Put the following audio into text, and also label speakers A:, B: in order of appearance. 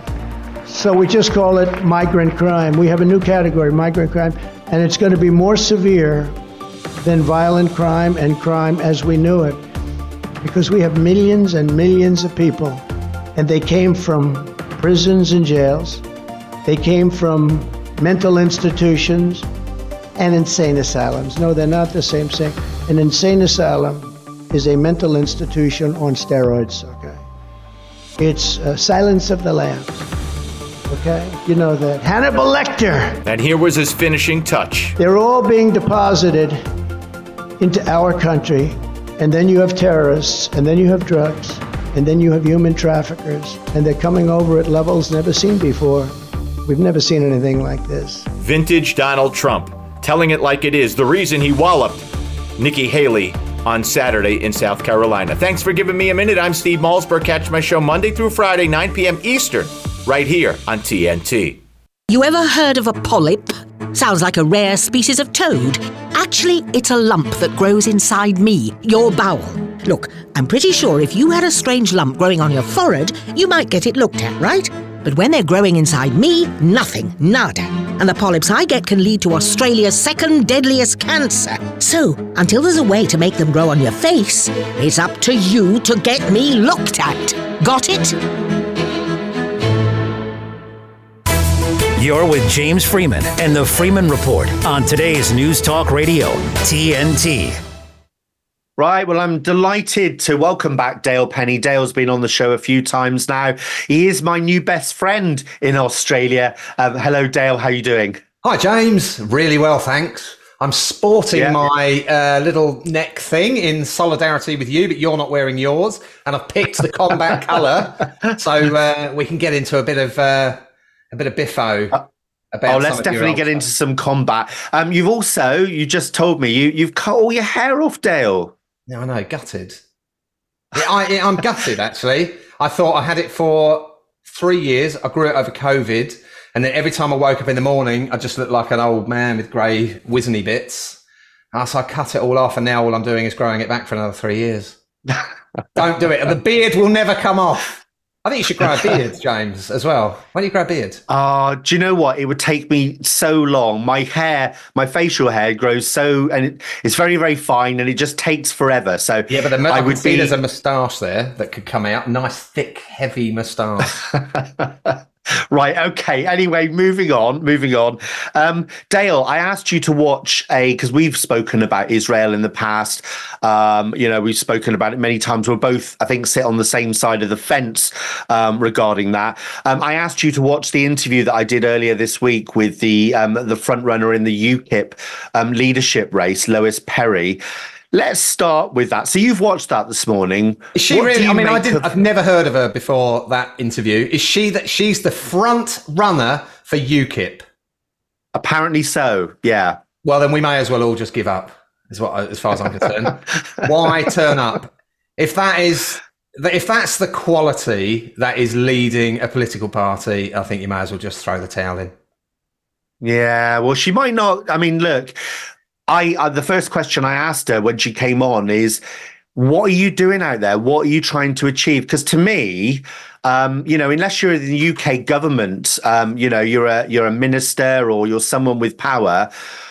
A: So we just call it migrant crime. We have a new category, migrant crime, and it's going to be more severe than violent crime and crime as we knew it because we have millions and millions of people and they came from prisons and jails. They came from mental institutions and insane asylums. No, they're not the same thing. An insane asylum is a mental institution on steroids, okay? It's uh, Silence of the Lambs, okay? You know that. Hannibal Lecter.
B: And here was his finishing touch.
A: They're all being deposited into our country, and then you have terrorists, and then you have drugs, and then you have human traffickers, and they're coming over at levels never seen before. We've never seen anything like this.
B: Vintage Donald Trump, telling it like it is, the reason he walloped Nikki Haley on Saturday in South Carolina. Thanks for giving me a minute. I'm Steve Malzberg. Catch my show Monday through Friday, 9 p.m. Eastern, right here on TNT.
C: You ever heard of a polyp? Sounds like a rare species of toad. Actually, it's a lump that grows inside me, your bowel. Look, I'm pretty sure if you had a strange lump growing on your forehead, you might get it looked at, right? But when they're growing inside me, nothing, nada. And the polyps I get can lead to Australia's second deadliest cancer. So, until there's a way to make them grow on your face, it's up to you to get me looked at. Got it?
D: You're with James Freeman and the Freeman Report on today's News Talk Radio, TNT.
E: Right. Well, I'm delighted to welcome back Dale Penny. Dale's been on the show a few times now. He is my new best friend in Australia. Um, hello, Dale. How are you doing?
F: Hi, James. Really well, thanks. I'm sporting
E: Yeah.
F: my uh, little neck thing in solidarity with you, but you're not wearing yours. And I've picked the combat colour, so uh, we can get into a bit of uh, a bit of biffo. About
E: oh, let's
F: some of your
E: definitely get into some combat. Um, you've also, you just told me you you've cut all your hair off, Dale.
F: No, I know, gutted. Yeah, I, yeah, I'm gutted actually. I thought I had it for three years. I grew it over COVID, and then every time I woke up in the morning, I just looked like an old man with grey wizenny bits. And so I cut it all off, and now all I'm doing is growing it back for another three years. Don't do it. And the beard will never come off. I think you should grow a beard, James, as well. Why don't you grow a beard?
E: Uh, do you know what? It would take me so long. My hair, my facial hair grows so, and it, it's very, very fine, and it just takes forever. So
F: Yeah, but the,
E: I
F: I
E: would
F: see
E: be.
F: there's a moustache there that could come out. Nice, thick, heavy moustache.
E: Right. Okay. Anyway, moving on. Moving on. Um, Dale, I asked you to watch a because we've spoken about Israel in the past. Um, you know, we've spoken about it many times. We're both, I think, sit on the same side of the fence um, regarding that. Um, I asked you to watch the interview that I did earlier this week with the um, the front runner in the UKIP um, leadership race, Lois Perry. Let's start with that. So you've watched that this morning.
F: Is she
E: What
F: really? I mean, I didn't.
E: Of-
F: I've never heard of her before that interview. Is she that? She's the front runner for UKIP.
E: Apparently so. Yeah.
F: Well, then we may as well all just give up. Is what, I- as far as I'm concerned. Why turn up if that is? If that's the quality that is leading a political party, I think you may as well just throw the towel in.
E: Yeah, well, she might not. I mean, look, I uh, the first question I asked her when she came on is, "What are you doing out there? What are you trying to achieve?" Because to me, um, you know, unless you're in the UK government, um, you know, you're a you're a minister or you're someone with power.